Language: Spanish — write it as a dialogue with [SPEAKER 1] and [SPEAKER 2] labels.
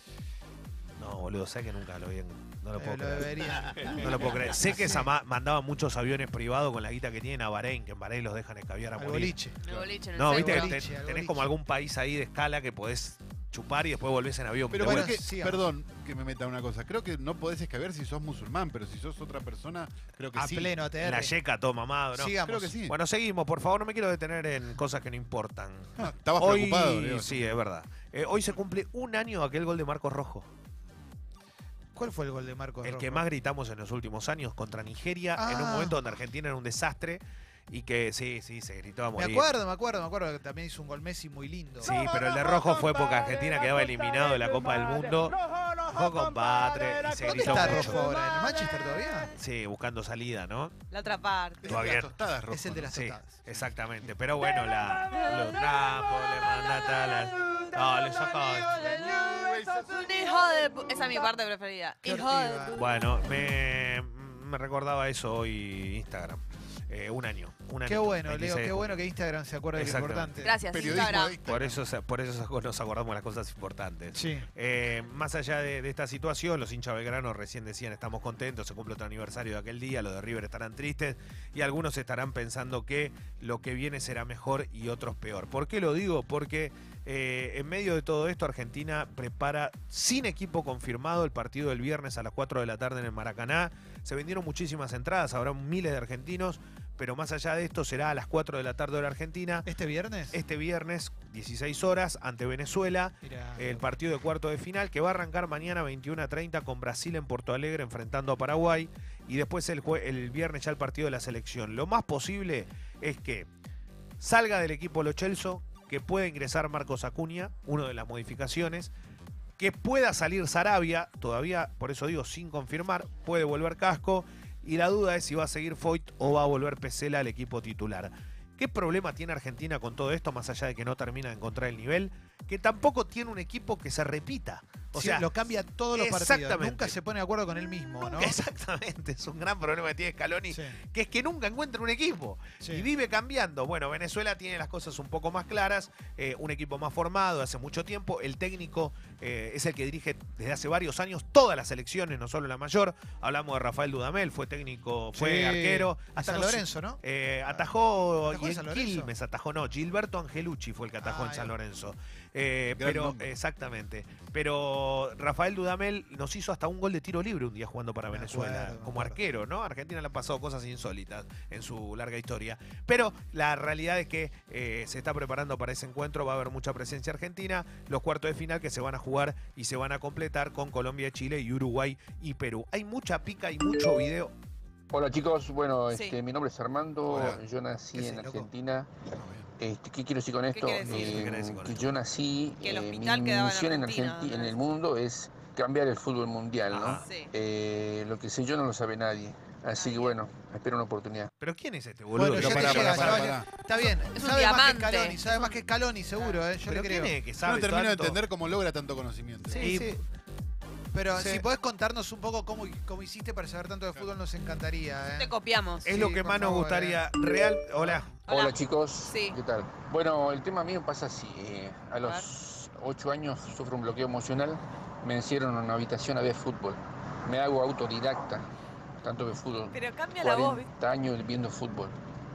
[SPEAKER 1] No, boludo, sé que nunca lo vi, en- no lo
[SPEAKER 2] Eh,
[SPEAKER 1] puedo
[SPEAKER 2] lo
[SPEAKER 1] creer.
[SPEAKER 2] debería.
[SPEAKER 1] No lo puedo creer. Sé que esa ma- mandaban muchos aviones privados con la guita que tienen a Bahrein, que en Bahrein los dejan escabiar a
[SPEAKER 2] Al
[SPEAKER 1] morir.
[SPEAKER 2] boliche.
[SPEAKER 3] El boliche en el
[SPEAKER 1] No,
[SPEAKER 2] Al
[SPEAKER 1] viste, que
[SPEAKER 3] centro.
[SPEAKER 2] boliche,
[SPEAKER 1] te-
[SPEAKER 2] al
[SPEAKER 1] tenés
[SPEAKER 2] boliche.
[SPEAKER 1] como algún país ahí de escala que podés chupar y después volvés en avión.
[SPEAKER 4] Pero
[SPEAKER 1] de
[SPEAKER 4] creo
[SPEAKER 2] bueno,
[SPEAKER 4] que,
[SPEAKER 2] sigamos.
[SPEAKER 4] perdón que me meta una cosa. Creo que no podés escabear si sos musulmán, pero si sos otra persona, creo que
[SPEAKER 2] A
[SPEAKER 4] sí.
[SPEAKER 2] pleno
[SPEAKER 1] vuelta. En la
[SPEAKER 2] ATR.
[SPEAKER 1] yeca todo mamado, ¿no?
[SPEAKER 2] Sigamos.
[SPEAKER 4] Creo que sí.
[SPEAKER 1] Bueno, seguimos, por favor, no me quiero detener en cosas que no importan.
[SPEAKER 4] Ah, Estabas
[SPEAKER 1] hoy,
[SPEAKER 4] preocupado, Leo.
[SPEAKER 1] Sí, es verdad. Eh, hoy se cumple un año de aquel gol de Marcos Rojo.
[SPEAKER 2] ¿Cuál fue el gol de Marcos
[SPEAKER 1] el que
[SPEAKER 2] Rojo?
[SPEAKER 1] más gritamos en los últimos años contra Nigeria, en un
[SPEAKER 2] Ah.
[SPEAKER 1] momento donde Argentina era un desastre y que sí, sí, se gritaba a
[SPEAKER 2] Me
[SPEAKER 1] morir.
[SPEAKER 2] acuerdo, me acuerdo, me acuerdo que también hizo un gol Messi muy lindo.
[SPEAKER 1] Sí, pero el de Rojo fue porque Argentina quedaba eliminado de la Copa del Mundo. Rojo, compadre. Y se
[SPEAKER 2] ¿Dónde
[SPEAKER 1] gritó
[SPEAKER 2] está
[SPEAKER 1] mucho.
[SPEAKER 2] Rojo ahora? ¿En el Manchester todavía?
[SPEAKER 1] Sí, buscando salida, ¿no?
[SPEAKER 3] La otra parte.
[SPEAKER 4] Es el de
[SPEAKER 1] Todavía.
[SPEAKER 4] las tostadas, Rojo,
[SPEAKER 2] Es el de
[SPEAKER 4] ¿no?
[SPEAKER 2] las
[SPEAKER 1] Sí,
[SPEAKER 2] tostadas.
[SPEAKER 1] exactamente. Pero bueno, la, los trapos, le mandata la- No, le sacó.
[SPEAKER 3] Un hijo de pu- Esa es mi parte preferida.
[SPEAKER 2] Qué
[SPEAKER 3] Hijo de
[SPEAKER 2] hortiva.
[SPEAKER 3] pu-
[SPEAKER 1] Bueno, me, me recordaba eso hoy Instagram. Eh, un año. Un año.
[SPEAKER 2] Qué bueno,
[SPEAKER 1] 26
[SPEAKER 2] Leo,
[SPEAKER 1] de
[SPEAKER 2] qué
[SPEAKER 1] junio.
[SPEAKER 2] bueno que Instagram se acuerde de lo
[SPEAKER 1] Exactamente.
[SPEAKER 2] importante.
[SPEAKER 3] Gracias,
[SPEAKER 4] Periodismo
[SPEAKER 3] Instagram.
[SPEAKER 4] de
[SPEAKER 1] Por
[SPEAKER 4] Instagram.
[SPEAKER 1] eso, se- por eso se- nos acordamos las cosas importantes.
[SPEAKER 2] Sí.
[SPEAKER 1] Eh, más allá de, de esta situación, los hinchas belgranos recién decían estamos contentos, se cumple otro aniversario de aquel día, los de River estarán tristes y algunos estarán pensando que lo que viene será mejor y otros peor. ¿Por qué lo digo? Porque eh, en medio de todo esto Argentina prepara sin equipo confirmado el partido del viernes a las 4 de la tarde en el Maracaná. Se vendieron muchísimas entradas, habrá miles de argentinos, pero más allá de esto será a las 4 de la tarde de la Argentina.
[SPEAKER 2] ¿Este viernes?
[SPEAKER 1] Este viernes, 16 horas, ante Venezuela.
[SPEAKER 2] Mirá.
[SPEAKER 1] El partido de cuarto de final que va a arrancar mañana 21 a 30 con Brasil en Porto Alegre enfrentando a Paraguay y después el, jue- el viernes ya el partido de la selección. Lo más posible es que salga del equipo Lo Celso, que pueda ingresar Marcos Acuña, una de las modificaciones, que pueda salir Sarabia, todavía por eso digo sin confirmar, puede volver Casco y la duda es si va a seguir Foyt o va a volver Pesela al equipo titular. ¿Qué problema tiene Argentina con todo esto, más allá de que no termina de encontrar el nivel? Que tampoco tiene un equipo que se repita. O
[SPEAKER 2] Sí,
[SPEAKER 1] sea,
[SPEAKER 2] lo cambia todos los partidos.
[SPEAKER 1] exactamente.
[SPEAKER 2] Nunca se pone de acuerdo con él mismo, ¿no?
[SPEAKER 1] exactamente, es un gran problema que tiene Scaloni,
[SPEAKER 2] Sí,
[SPEAKER 1] que es que nunca encuentra un equipo.
[SPEAKER 2] sí.
[SPEAKER 1] y vive cambiando. Bueno, Venezuela tiene las cosas un poco más claras, eh, un equipo más formado hace mucho tiempo. El técnico eh, es el que dirige desde hace varios años todas las selecciones, no solo la mayor. Hablamos de Rafael Dudamel, fue técnico, fue
[SPEAKER 2] Sí.
[SPEAKER 1] arquero.
[SPEAKER 2] San
[SPEAKER 1] no sé-
[SPEAKER 2] Lorenzo, ¿no?
[SPEAKER 1] eh, atajó,
[SPEAKER 2] Ah, ¿Atajó
[SPEAKER 1] y
[SPEAKER 2] en
[SPEAKER 1] en
[SPEAKER 2] San Lorenzo?
[SPEAKER 1] Quilmes, atajó no, Gilberto Angelucci fue el que atajó
[SPEAKER 2] Ah,
[SPEAKER 1] en San
[SPEAKER 2] ahí va.
[SPEAKER 1] Lorenzo. Eh,
[SPEAKER 4] Gran
[SPEAKER 1] pero,
[SPEAKER 4] nombre.
[SPEAKER 1] exactamente. Pero Rafael Dudamel nos hizo hasta un gol de tiro libre un día jugando para
[SPEAKER 2] Me
[SPEAKER 1] Venezuela,
[SPEAKER 2] acuerdo, me
[SPEAKER 1] como
[SPEAKER 2] acuerdo.
[SPEAKER 1] arquero, ¿no? A Argentina le han pasado cosas insólitas en su larga historia. Pero la realidad es que eh, se está preparando para ese encuentro, va a haber mucha presencia argentina, los cuartos de final que se van a jugar y se van a completar con Colombia, Chile y Uruguay y Perú. Hay mucha pica y mucho video.
[SPEAKER 5] Hola chicos, bueno,
[SPEAKER 3] Sí.
[SPEAKER 5] este, mi nombre es Armando,
[SPEAKER 4] Hola.
[SPEAKER 5] yo
[SPEAKER 2] ¿Qué
[SPEAKER 5] nací en
[SPEAKER 2] haces, loco?
[SPEAKER 5] Argentina. Este, ¿Qué quiero decir con esto?
[SPEAKER 3] quiere decir?
[SPEAKER 5] Eh,
[SPEAKER 1] ¿Qué quiere decir con
[SPEAKER 5] que
[SPEAKER 1] esto?
[SPEAKER 5] yo nací,
[SPEAKER 3] Que el
[SPEAKER 5] eh,
[SPEAKER 3] hospital
[SPEAKER 5] mi
[SPEAKER 3] quedaba en
[SPEAKER 5] misión en,
[SPEAKER 3] Argentina,
[SPEAKER 5] Argenti- en
[SPEAKER 3] ¿verdad?
[SPEAKER 5] el mundo es cambiar el fútbol mundial, ¿no?
[SPEAKER 1] Ajá.
[SPEAKER 3] Sí.
[SPEAKER 5] Eh, lo que sé yo no lo sabe nadie, así que bueno, espero una oportunidad.
[SPEAKER 1] Pero ¿quién es este boludo?
[SPEAKER 2] Bueno,
[SPEAKER 1] que
[SPEAKER 4] Pero
[SPEAKER 1] está
[SPEAKER 2] ya te
[SPEAKER 4] pará,
[SPEAKER 2] llega,
[SPEAKER 4] pará,
[SPEAKER 1] tratando-
[SPEAKER 2] ya
[SPEAKER 4] pará,
[SPEAKER 2] vaya-
[SPEAKER 4] pará.
[SPEAKER 2] Está bien,
[SPEAKER 3] un
[SPEAKER 2] sabe más que
[SPEAKER 3] diamante.
[SPEAKER 2] Scaloni, sabe más que Scaloni seguro, ¿eh? yo
[SPEAKER 1] Pero
[SPEAKER 2] le creo.
[SPEAKER 1] ¿quién es que
[SPEAKER 4] Yo
[SPEAKER 1] sabe
[SPEAKER 4] no termino de
[SPEAKER 1] tanto?
[SPEAKER 4] entender cómo logra tanto conocimiento.
[SPEAKER 2] Sí,
[SPEAKER 1] Y-
[SPEAKER 2] sí. Pero
[SPEAKER 1] Sí.
[SPEAKER 2] si podés contarnos un poco cómo, cómo hiciste para saber tanto de fútbol, nos encantaría. ¿eh?
[SPEAKER 3] Te copiamos.
[SPEAKER 1] Es lo
[SPEAKER 2] Sí,
[SPEAKER 1] que
[SPEAKER 2] por
[SPEAKER 1] más nos
[SPEAKER 2] favor, eh.
[SPEAKER 1] gustaría. Real. Hola.
[SPEAKER 5] Hola, chicos,
[SPEAKER 3] Sí.
[SPEAKER 5] ¿qué tal? Bueno, el tema mío pasa así, eh, a
[SPEAKER 3] ver.
[SPEAKER 5] los ocho años sufro un bloqueo emocional, me encierro en una habitación a ver fútbol, me hago autodidacta, tanto de fútbol.
[SPEAKER 3] Pero cambia la voz.
[SPEAKER 5] 40 años viendo fútbol.